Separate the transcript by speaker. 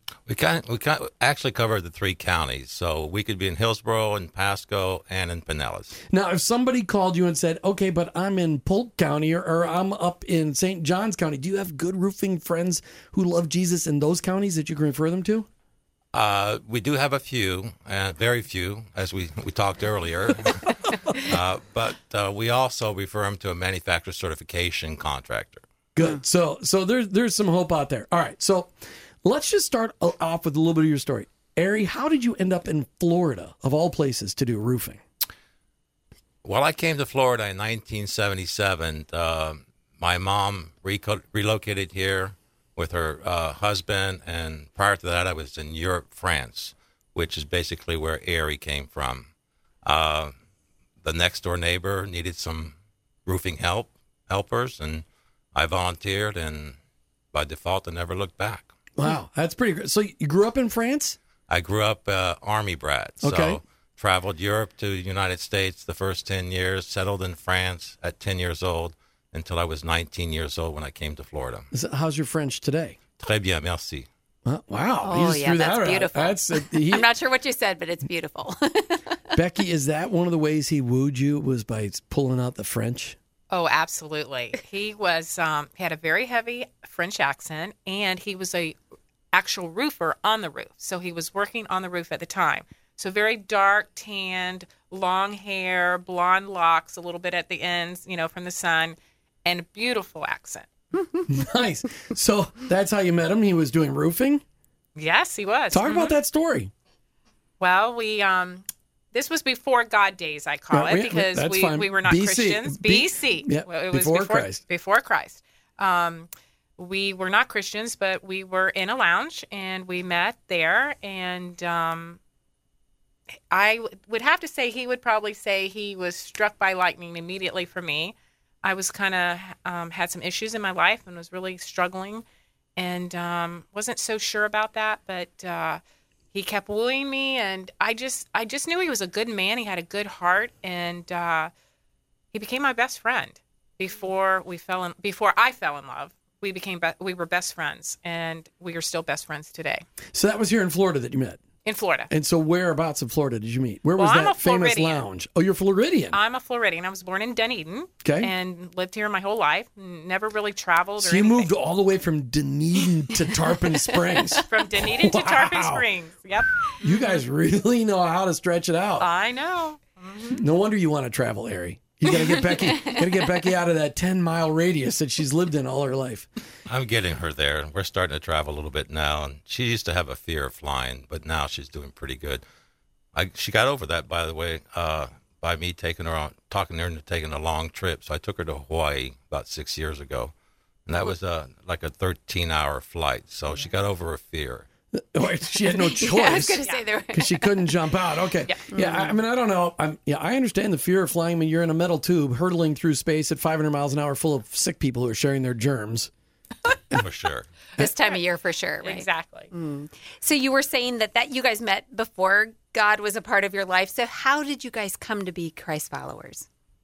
Speaker 1: We can we can actually cover the three counties, so we could be in Hillsborough, and Pasco, and in Pinellas.
Speaker 2: Now, if somebody called you and said, "Okay, but I'm in Polk County or, or I'm up in St. Johns County," do you have good roofing friends who love Jesus in those counties that you can refer them to?
Speaker 1: Uh, we do have a few, uh, very few, as we, we talked earlier. uh, but uh, we also refer them to a manufacturer certification contractor.
Speaker 2: Good. So so there's there's some hope out there. All right. So Let's just start off with a little bit of your story. Arry, how did you end up in Florida, of all places, to do roofing?
Speaker 1: Well, I came to Florida in 1977. Uh, my mom reco- relocated here with her uh, husband, and prior to that, I was in Europe, France, which is basically where Arry came from. Uh, the next door neighbor needed some roofing help helpers, and I volunteered, and by default, I never looked back.
Speaker 2: Wow, that's pretty great. So you grew up in France?
Speaker 1: I grew up uh, army brat. So
Speaker 2: Okay.
Speaker 1: traveled Europe to the United States the first 10 years, settled in France at 10 years old until I was 19 years old when I came to Florida.
Speaker 2: Is it- How's your French today?
Speaker 1: Très bien, merci.
Speaker 2: Wow.
Speaker 3: Oh, yeah,
Speaker 2: threw
Speaker 3: that's
Speaker 2: that
Speaker 3: beautiful.
Speaker 2: That's uh, he-
Speaker 3: I'm not sure what you said, but it's beautiful.
Speaker 2: Becky. Is that one of the ways he wooed you? Was by pulling out the French?
Speaker 4: Oh, absolutely. He was um, he had a very heavy French accent, and he was a actual roofer on the roof. So he was working on the roof at the time. So very dark, tanned, long hair, blonde locks, a little bit at the ends, you know, from the sun, and a beautiful accent.
Speaker 2: Nice. So that's how you met him. He was doing roofing.
Speaker 4: Yes, he was.
Speaker 2: Talk about
Speaker 4: Mhm.
Speaker 2: that story.
Speaker 4: Well, we um, this was before God days, I call
Speaker 2: Yeah,
Speaker 4: it, because we, we were not
Speaker 2: BC.
Speaker 4: Christians.
Speaker 2: B-
Speaker 4: BC.
Speaker 2: yeah,
Speaker 4: it was
Speaker 2: before
Speaker 4: before
Speaker 2: Christ.
Speaker 4: Before Christ. Um, we were not Christians, but we were in a lounge and we met there. And um, I w- would have to say he would probably say he was struck by lightning immediately for me. I was kind of um, had some issues in my life and was really struggling, and um, wasn't so sure about that. But uh, he kept wooing me, and I just I just knew he was a good man. He had a good heart, and uh, he became my best friend before we fell in before I fell in love. We became be- we were best friends, and we are still best friends today
Speaker 2: So that was here in Florida that you met.
Speaker 4: In Florida.
Speaker 2: And so whereabouts in Florida did you meet? Where was
Speaker 4: Well, I'm
Speaker 2: that famous
Speaker 4: Floridian.
Speaker 2: lounge? Oh, you're Floridian.
Speaker 4: I'm a Floridian. I was born in Dunedin.
Speaker 2: Okay.
Speaker 4: And lived here my whole life. Never really traveled.
Speaker 2: so
Speaker 4: or
Speaker 2: you
Speaker 4: anything.
Speaker 2: moved all the way from Dunedin to Tarpon Springs.
Speaker 4: from Dunedin to Tarpon Springs. Yep.
Speaker 2: You guys really know how to stretch it out.
Speaker 4: I know. Mm-hmm.
Speaker 2: No wonder you want to travel, Arry. You gotta get Becky gotta get Becky out of that ten mile radius that she's lived in all her life.
Speaker 1: I'm getting her there. We're starting to travel a little bit now. And she used to have a fear of flying, but now she's doing pretty good. I, she got over that, by the way, uh, by me taking her on, talking her into taking a long trip. So I took her to Hawaii about six years ago. And that was uh, like a 13 hour flight. So she got over her fear.
Speaker 2: She had no choice.
Speaker 3: Yeah, I was going to say there.
Speaker 2: because she couldn't jump out. Okay, yeah. I, I mean, I don't know. I'm, yeah, I understand the fear of flying. I mean, you're in a metal tube hurtling through space at 500 miles an hour, full of sick people who are sharing their germs.
Speaker 1: For sure.
Speaker 3: This time of year for sure, right?
Speaker 4: Exactly.
Speaker 3: So you were saying that that you guys met before God was a part of your life. So how did you guys come to be Christ followers?